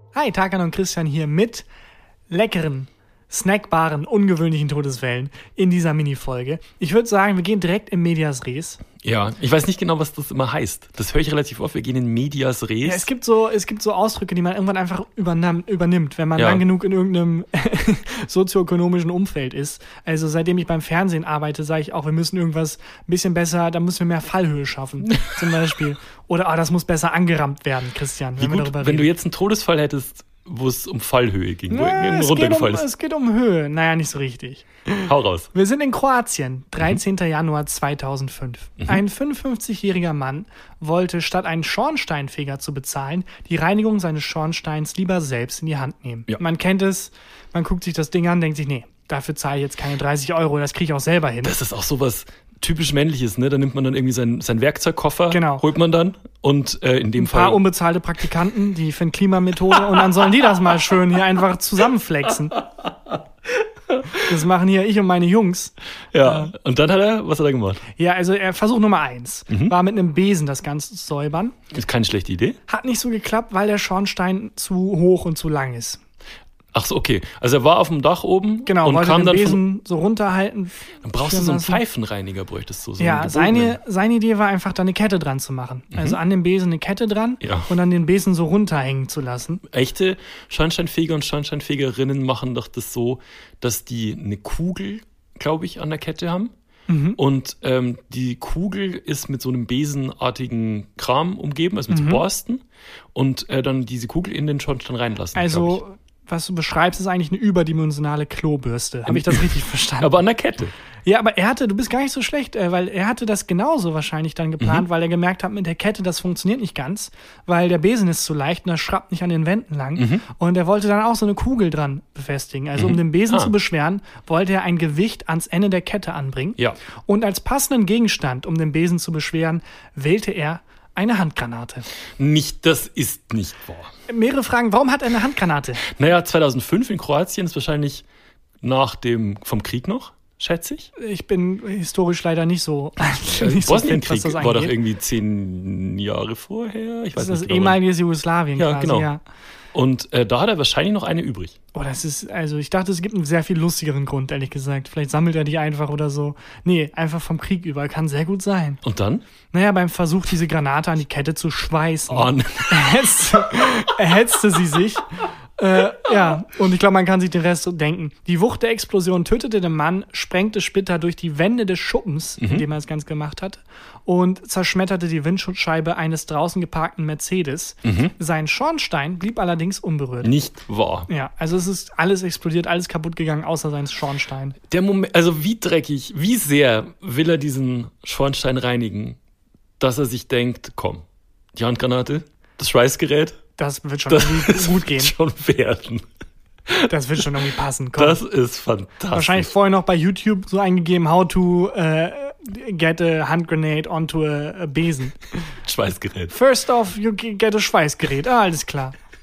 Hi, Tarkan und Christian hier mit leckeren, snackbaren, ungewöhnlichen Todesfällen in dieser Mini-Folge. Ich würde sagen, wir gehen direkt in Medias Res. Ja, ich weiß nicht genau, was das immer heißt. Das höre ich relativ oft. Wir gehen in Medias Res. Ja, es gibt so, es gibt so Ausdrücke, die man irgendwann einfach übernahm, übernimmt, wenn man Ja. lang genug in irgendeinem sozioökonomischen Umfeld ist. Also seitdem ich beim Fernsehen arbeite, sage ich auch, wir müssen irgendwas ein bisschen besser, da müssen wir mehr Fallhöhe schaffen, zum Beispiel. Oder ah, das muss besser angerammt werden, Christian, wenn Wie wir gut, darüber wenn du reden. jetzt einen Todesfall hättest, wo es um Fallhöhe ging, wo Ja, irgendein es, geht um, runtergefallen es geht um Höhe. Naja, nicht so richtig. ist. Hau raus. Wir sind in Mhm. Kroatien, 13. Januar 2005. Ein 55-jähriger Mann wollte statt einen Schornsteinfeger zu bezahlen, die Reinigung seines Schornsteins lieber selbst in die Hand nehmen. Ja. Man kennt es, man guckt sich das Ding an, denkt sich, nee, dafür zahle ich jetzt keine 30 Euro, das kriege ich auch selber hin. Das ist auch sowas typisch männliches, ne? Da nimmt man dann irgendwie seinen, seinen Werkzeugkoffer, Genau. holt man dann und äh, in dem ein paar um- Fall. unbezahlte Praktikanten, die für Klimamethode und dann sollen die das mal schön hier einfach zusammenflexen. Das machen hier ich und meine Jungs. ja. Und dann hat er, was hat er gemacht? Ja, also äh, Versuch Nummer eins Mhm. war mit einem Besen das Ganze zu säubern. Ist keine schlechte Idee. Hat nicht so geklappt, weil der Schornstein zu hoch und zu lang ist. Ach so, okay. Also er war auf dem Dach oben Genau, und wollte kam den dann von, Besen so runterhalten. Dann brauchst du so einen lassen. Pfeifenreiniger, bräuchtest du. So Ja, einen seine, gebogenen. seine Idee war einfach, da eine Kette dran zu machen. Also an dem Besen eine Kette dran Mhm. Ja. und an den Besen so runterhängen zu lassen. Echte Schornsteinfeger und Schornsteinfegerinnen machen doch das so, dass die eine Kugel, glaube ich, an der Kette haben. Mhm. Und ähm, die Kugel ist mit so einem besenartigen Kram umgeben, also Mhm. mit so Borsten. Und äh, dann diese Kugel in den Schornstein reinlassen. glaub Also, was du beschreibst, ist eigentlich eine überdimensionale Klobürste. Habe ich das richtig ich. verstanden? Aber an der Kette. Ja, aber er hatte, du bist gar nicht so schlecht, äh, weil er hatte das genauso wahrscheinlich dann geplant, Mhm. weil er gemerkt hat, mit der Kette, das funktioniert nicht ganz, weil der Besen ist zu leicht und er schraubt nicht an den Wänden lang. Mhm. Und er wollte dann auch so eine Kugel dran befestigen. Also um den Besen Ah. zu beschweren, wollte er ein Gewicht ans Ende der Kette anbringen. Ja. Und als passenden Gegenstand, um den Besen zu beschweren, wählte er eine Handgranate. Nicht, das ist nicht wahr. Mehrere Fragen, warum hat er eine Handgranate? Naja, 2005 in Kroatien ist wahrscheinlich nach dem, vom Krieg noch, schätze ich. Ich bin historisch leider nicht so. nicht so Der fit, Äh, Bosnienkrieg war doch irgendwie zehn Jahre vorher. Ich weiß Das ist das nicht genau, wann. ehemalige Jugoslawien Ja, quasi, genau. ja. Und äh, da hat er wahrscheinlich noch eine übrig. Oh, das ist, also ich dachte, es gibt einen sehr viel lustigeren Grund, ehrlich gesagt. Vielleicht sammelt er die einfach oder so. Nee, einfach vom Krieg über. Kann sehr gut sein. Und dann? Naja, beim Versuch, diese Granate an die Kette zu schweißen, An. erhetzte, erhetzte sie sich. Äh, ja, und ich glaube, man kann sich den Rest so denken. Die Wucht der Explosion tötete den Mann, sprengte Splitter durch die Wände des Schuppens, in dem er es ganz gemacht hatte, und zerschmetterte die Windschutzscheibe eines draußen geparkten Mercedes. Sein Schornstein blieb allerdings unberührt. Nicht wahr. Ja, also es ist alles explodiert, alles kaputt gegangen, außer sein Schornstein. Der Moment, also wie dreckig, wie sehr will er diesen Schornstein reinigen, dass er sich denkt, komm, die Handgranate, das Schweißgerät, Das wird schon das irgendwie gut wird gehen. schon werden. Das wird schon irgendwie passen. Komm. Das ist fantastisch. Wahrscheinlich vorher noch bei YouTube so eingegeben, how to äh, get a hand grenade onto a, a Besen. Schweißgerät. First off, you get a Schweißgerät. Ah, alles klar.